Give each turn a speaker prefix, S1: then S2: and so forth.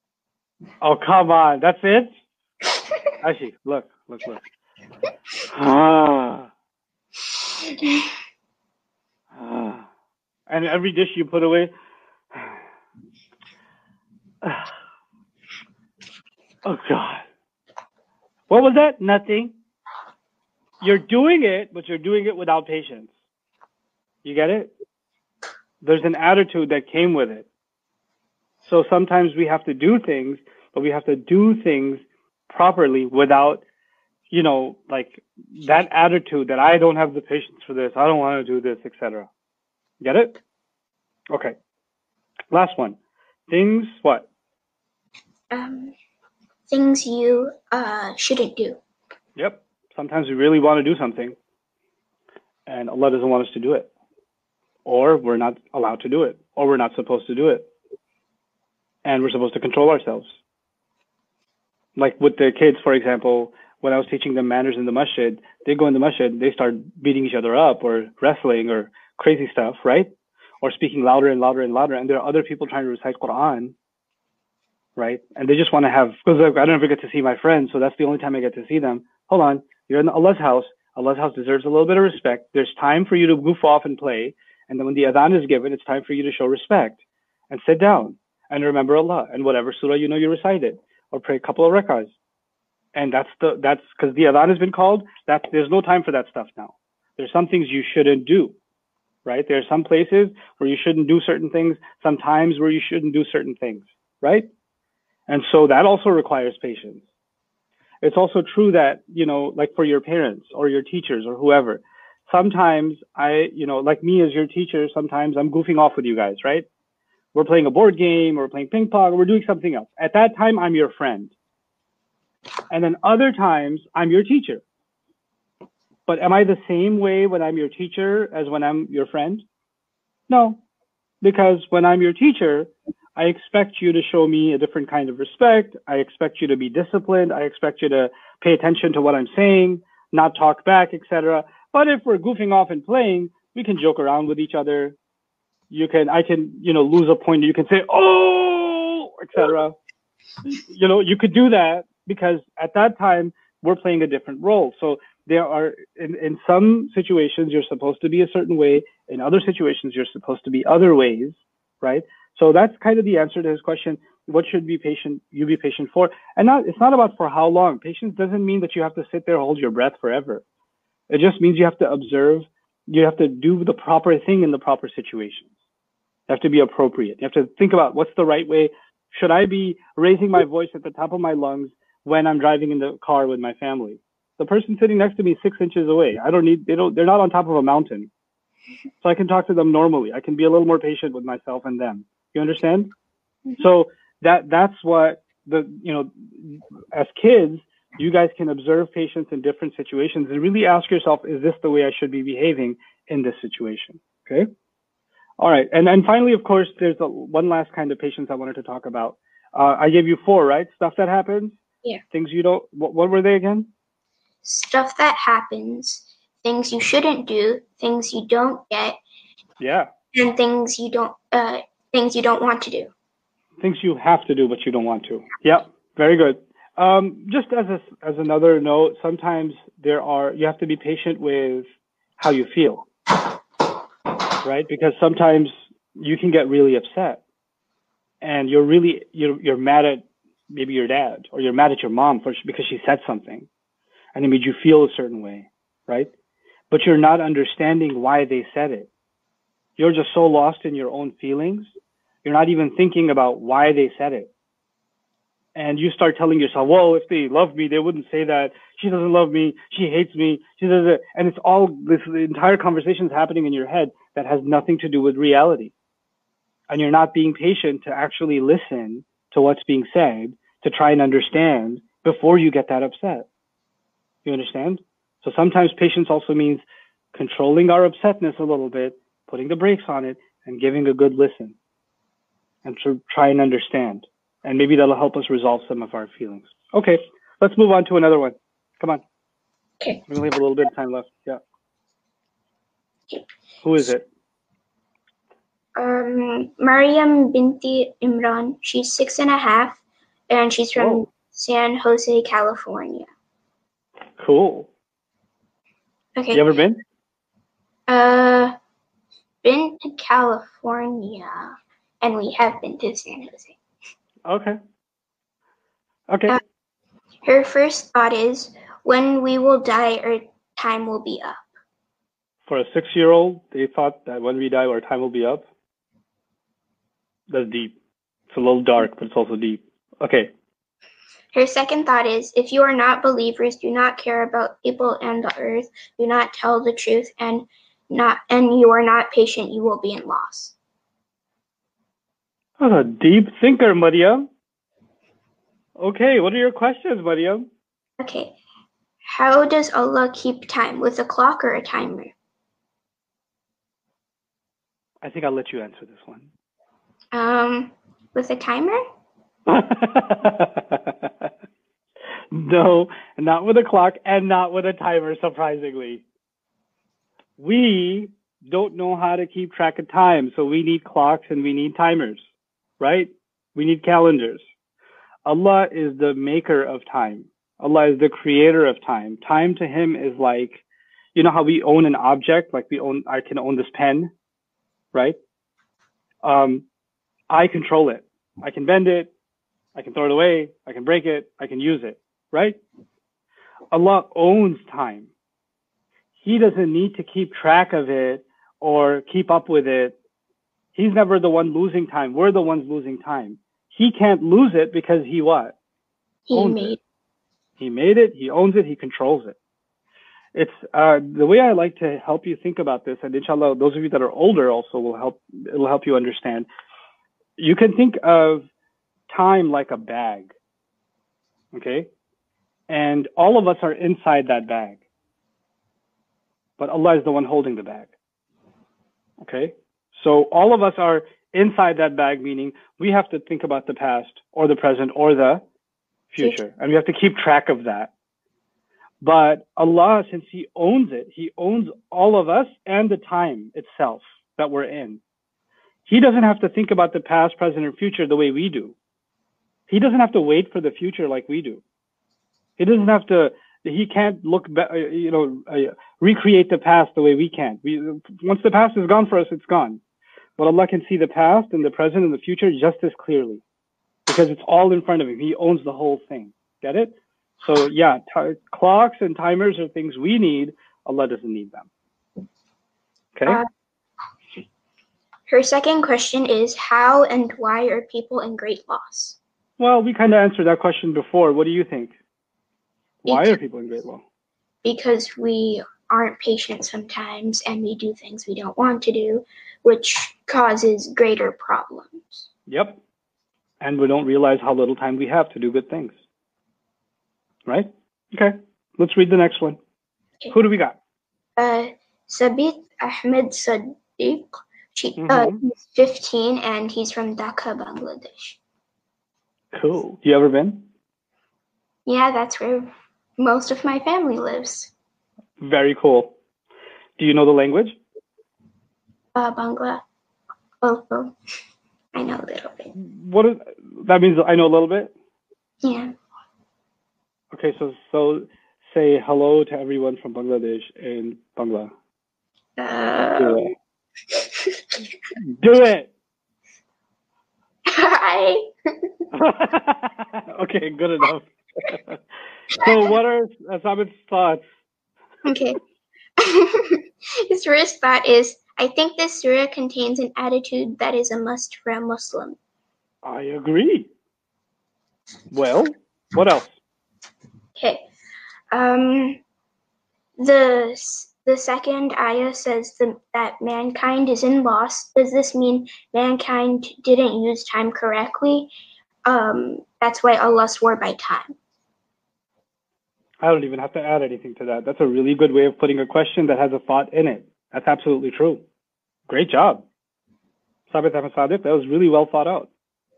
S1: Oh, come on. That's it? Actually, look, look, look. Ah. ah. And every dish you put away. oh, God. What was that? Nothing. You're doing it, but you're doing it without patience. You get it? There's an attitude that came with it. So sometimes we have to do things, but we have to do things properly without, you know, like that attitude that I don't have the patience for this, I don't want to do this, etc. Get it? Okay. Last one. Things what?
S2: Um things you uh, shouldn't do.
S1: Yep. Sometimes we really want to do something, and Allah doesn't want us to do it. or we're not allowed to do it, or we're not supposed to do it. And we're supposed to control ourselves. Like with the kids, for example, when I was teaching them manners in the masjid, they go in the masjid, they start beating each other up or wrestling or crazy stuff, right? Or speaking louder and louder and louder. And there are other people trying to recite Quran, right? And they just want to have, because I don't ever get to see my friends, so that's the only time I get to see them. Hold on, you're in Allah's house. Allah's house deserves a little bit of respect. There's time for you to goof off and play. And then when the adhan is given, it's time for you to show respect and sit down and remember Allah and whatever surah you know you recite it or pray a couple of rakahs. And that's the, that's because the adhan has been called. That there's no time for that stuff now. There's some things you shouldn't do, right? There are some places where you shouldn't do certain things, some times where you shouldn't do certain things, right? And so that also requires patience. It's also true that, you know, like for your parents or your teachers or whoever, sometimes I, you know, like me as your teacher, sometimes I'm goofing off with you guys, right? We're playing a board game or we're playing ping pong or we're doing something else. At that time, I'm your friend. And then other times, I'm your teacher. But am I the same way when I'm your teacher as when I'm your friend? No, because when I'm your teacher, I expect you to show me a different kind of respect. I expect you to be disciplined. I expect you to pay attention to what I'm saying, not talk back, etc. But if we're goofing off and playing, we can joke around with each other. You can, I can, you know, lose a point. You can say, oh, etc. You know, you could do that because at that time we're playing a different role. So there are, in, in some situations, you're supposed to be a certain way. In other situations, you're supposed to be other ways, right? So that's kind of the answer to his question. What should be patient you be patient for? And not it's not about for how long. Patience doesn't mean that you have to sit there hold your breath forever. It just means you have to observe. You have to do the proper thing in the proper situations. You have to be appropriate. You have to think about what's the right way. Should I be raising my voice at the top of my lungs when I'm driving in the car with my family? The person sitting next to me six inches away. I don't need. They don't. They're not on top of a mountain, so I can talk to them normally. I can be a little more patient with myself and them. You understand? Mm-hmm. So that that's what the you know, as kids, you guys can observe patience in different situations and really ask yourself, is this the way I should be behaving in this situation? Okay. All right. And then finally, of course, there's a, one last kind of patience I wanted to talk about. Uh, I gave you four, right? Stuff that happens.
S2: Yeah.
S1: Things you don't. What, what were they again?
S2: Stuff that happens. Things you shouldn't do. Things you don't get.
S1: Yeah.
S2: And things you don't. Uh, things you don't want to do.
S1: Things you have to do, but you don't want to. Yeah. Very good. Um, just as a, as another note, sometimes there are you have to be patient with how you feel, right? Because sometimes you can get really upset, and you're really you're you're mad at maybe your dad or you're mad at your mom for because she said something, and it made you feel a certain way, right? But you're not understanding why they said it. You're just so lost in your own feelings. You're not even thinking about why they said it and you start telling yourself, well, if they love me, they wouldn't say that. She doesn't love me. She hates me. She does it. And it's all this entire conversation is happening in your head that has nothing to do with reality. And you're not being patient to actually listen to what's being said to try and understand before you get that upset. You understand? So sometimes patience also means controlling our upsetness a little bit, putting the brakes on it, and giving a good listen and to try and understand and maybe that'll help us resolve some of our feelings. Okay, let's move on to another one. Come on.
S2: Okay.
S1: We only have a little bit of time left. Yeah. Okay. Who is it?
S2: Um, Mariam Binti Imran. She's six and a half, and she's from oh. San Jose, California.
S1: Cool.
S2: Okay.
S1: You ever been?
S2: Uh, been to California, and we have been to San Jose.
S1: Okay. Okay.
S2: Uh, her first thought is, when we will die, our time will be up.
S1: For a six year old, they thought that when we die, our time will be up. That's deep. It's a little dark, but it's also deep. Okay.
S2: Her second thought is, if you are not believers, do not care about people and the earth, do not tell the truth, and not and you are not patient, you will be in loss.
S1: What a deep thinker, Mariam. Okay, what are your questions, Mariam?
S2: Okay. How does Allah keep time? With a clock or a timer?
S1: I think I'll let you answer this one.
S2: Um, with a timer?
S1: no, not with a clock and not with a timer, surprisingly. We don't know how to keep track of time, so we need clocks and we need timers, right? We need calendars. Allah is the maker of time. Allah is the creator of time. Time to him is like, you know how we own an object, like we own, I can own this pen, right? Um, I control it. I can bend it. I can throw it away. I can break it. I can use it, right? Allah owns time. He doesn't need to keep track of it or keep up with it. He's never the one losing time. We're the ones losing time. He can't lose it because he what?
S2: He made.
S1: it. He made it. He owns it. He controls it. It's uh, the way I like to help you think about this, and inshallah, those of you that are older also will help. It'll help you understand. You can think of time like a bag, okay? And all of us are inside that bag, but Allah is the one holding the bag, okay? So all of us are inside that bag, meaning we have to think about the past or the present or the future, and we have to keep track of that. But Allah, since He owns it, He owns all of us and the time itself that we're in. He doesn't have to think about the past, present, and future the way we do. He doesn't have to wait for the future like we do. He doesn't have to. He can't look back, you know, uh, recreate the past the way we can. We once the past is gone for us, it's gone. But Allah can see the past and the present and the future just as clearly because it's all in front of Him. He owns the whole thing. Get it? So yeah, t- clocks and timers are things we need. Allah doesn't need them. Okay.
S2: Uh, Her second question is How and why are people in great loss?
S1: well, we kind of answered that question before. What do you think? Why are people in great law?
S2: Because we aren't patient sometimes and we do things we don't want to do, which causes greater problems.
S1: Yep. And we don't realize how little time we have to do good things. Right? Okay. Let's read the next one.
S2: Okay.
S1: Who do we got?
S2: Uh, Sabit Ahmed Sadiq, she, uh,
S1: Mhm.
S2: he's 15 and he's from Dhaka, Bangladesh.
S1: Cool. You ever been?
S2: Yeah, that's where most of my family lives.
S1: Very cool. Do you know the language?
S2: Uh, Bangla. Oh, I know a little bit.
S1: What is that means I know a little bit?
S2: Yeah.
S1: Okay, so so say hello to everyone from Bangladesh in Bangla.
S2: Uh,
S1: Do it. Do it.
S2: hi.
S1: okay, good enough. so what are Samit's thoughts?
S2: Okay. His first thought is I think this surah contains an attitude that is a must for a Muslim.
S1: I agree. Well, what else?
S2: Okay. Um, the the second ayah says the, that mankind is in loss. Does this mean mankind didn't use time correctly? Um, that's why Allah swore by time.
S1: I don't even have to add anything to that. That's a really good way of putting a question that has a thought in it. That's absolutely true. Great job. Sabit Ahmed Sadiq, that was really well thought out.